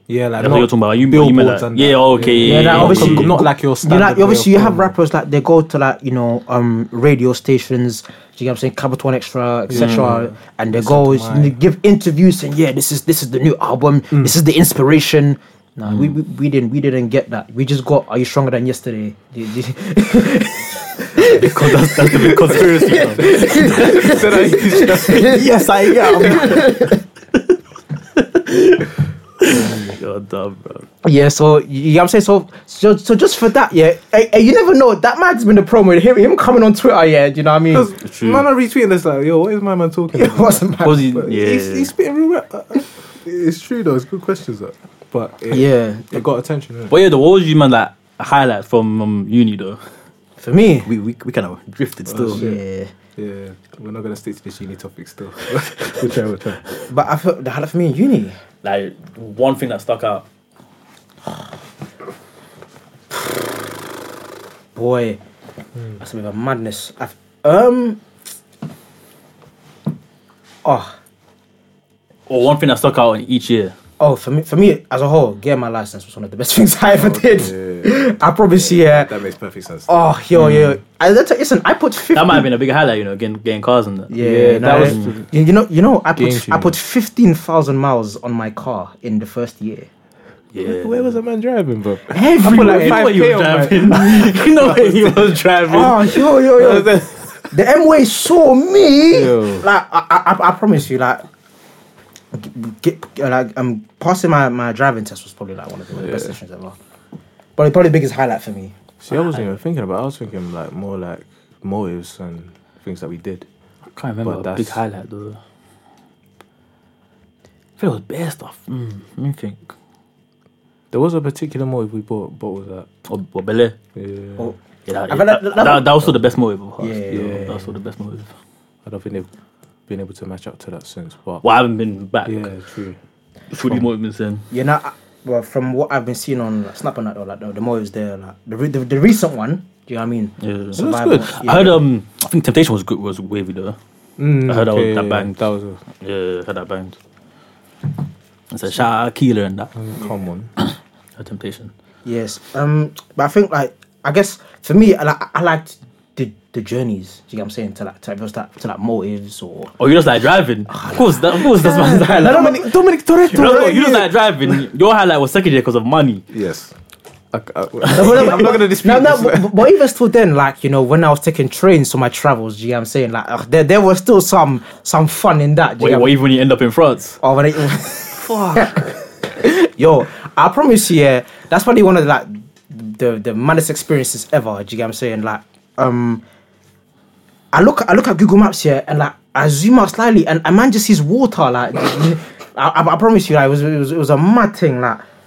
yeah, like That's what you're talking about. You, you mean like, billboards and yeah, that. okay, yeah, Yeah, that yeah, obviously- okay. com- not like your you standard. like way obviously of you have promo. rappers like they go to like you know um radio stations. Do you get what I'm saying? Capital One Extra, etc. And they go to and they give interviews saying, "Yeah, this is this is the new album. This is the inspiration." No, we, we we didn't we didn't get that. We just got "Are You Stronger Than Yesterday?" Do you- do you- because that's, that's the big conspiracy. fam. yes, I am. You're dumb, bro. Yeah, so you know what I'm saying? So, so so just for that, yeah, eh, eh, you never know. That man's been the promo. Him, him coming on Twitter, yeah, do you know what I mean? True. Man, I retweeting this like, yo, what is my man talking It about? wasn't bad. Was he, yeah. He's, he's spitting real rap. Uh, uh, It's true though. It's good questions though. But it, Yeah. it got attention. innit? but yeah, the what was you man like highlight from um, uni though? For me, Oh, We we, we kind of drifted still. shit. yeah. Yeah, we're not gonna stick to this uni topic still. we'll try. We'll try. But I felt the highlight for me in uni. Like one thing that stuck out. Boy, that's a bit of a madness. I've, um, oh, Or one thing that stuck out in each year. oh, for me, for me as a whole, getting my license was one of the best things I ever did. I promise you, yeah. That makes perfect sense. Oh, yo, yo. Hmm. I, that's, listen, I put 50. That might have been a big highlight, you know, getting, getting cars and that. Yeah, Yeah, that that was. was- You, you know, you know, I Game put I changer. put fifteen thousand miles on my car in the first year. yeah. Where was that man driving, bro? Everywhere. like, five- What you were driving? you know where he was driving. Ah. Oh, yo, yo, yo. the M way saw me. Yo. Like, I, I, I- I promise you, like, get, like, um, passing my, my driving test was probably like one of the best sessions ever. But probably the biggest highlight for me. See, I wasn't even thinking about. it. I was thinking like more like motives and things that we did. I can't remember But a that's- big highlight though. I feel it was bare stuff. Mm, let me think. There was a particular motive we bought. What was that? Or, or Bel-Air. Yeah, Oh, Yeah, that, yeah, I that, feel that- that- that- that was still the best motive of ours. Yeah. That was still the best motive. I don't think they've been able to match up to that since. But Well, I haven't been back. yeah, true. That's what these motives been saying. you know, I, well, from what I've been seeing on like, Snap and that, though, like, the, the motives there, like, the, re- the, the recent one, do you know what I mean? Yeah. That's Survival, good. yeah. I heard um I think Temptation was good was wavy though. Mm, I heard that was- that banged. That was a, Yeah, I heard that band. It's a shout out Keeler and that. come on. Her Temptation. Yes. Um, but I think like I guess for me, I, like I liked the the journeys. Do you get what I'm saying? To like to like, to, to like motives or. Oh, you just like driving? Ah, Of course, that, of course, that's my highlight. Dominic, Dominic Toretto. No, no, you just like driving. Your highlight was second year because of money. Yes. I, but- am not gonna dispute. No, no, this. but, but- but even still, then, like you know, when I was taking trains to my travels, do you know what I'm saying? Like, ugh, there, there was still some some fun in that. Do you Wait, get what what- even when you end up in France? Oh, when I, Yo, I promise you, yeah, that's probably one of the, like the the maddest experiences ever. Do you get what I'm saying? Like, um, I look I look at Google Maps here and like I zoom out slightly and a man just sees water. Like, I, I, I promise you, like, it was it was it was a mad thing. Like,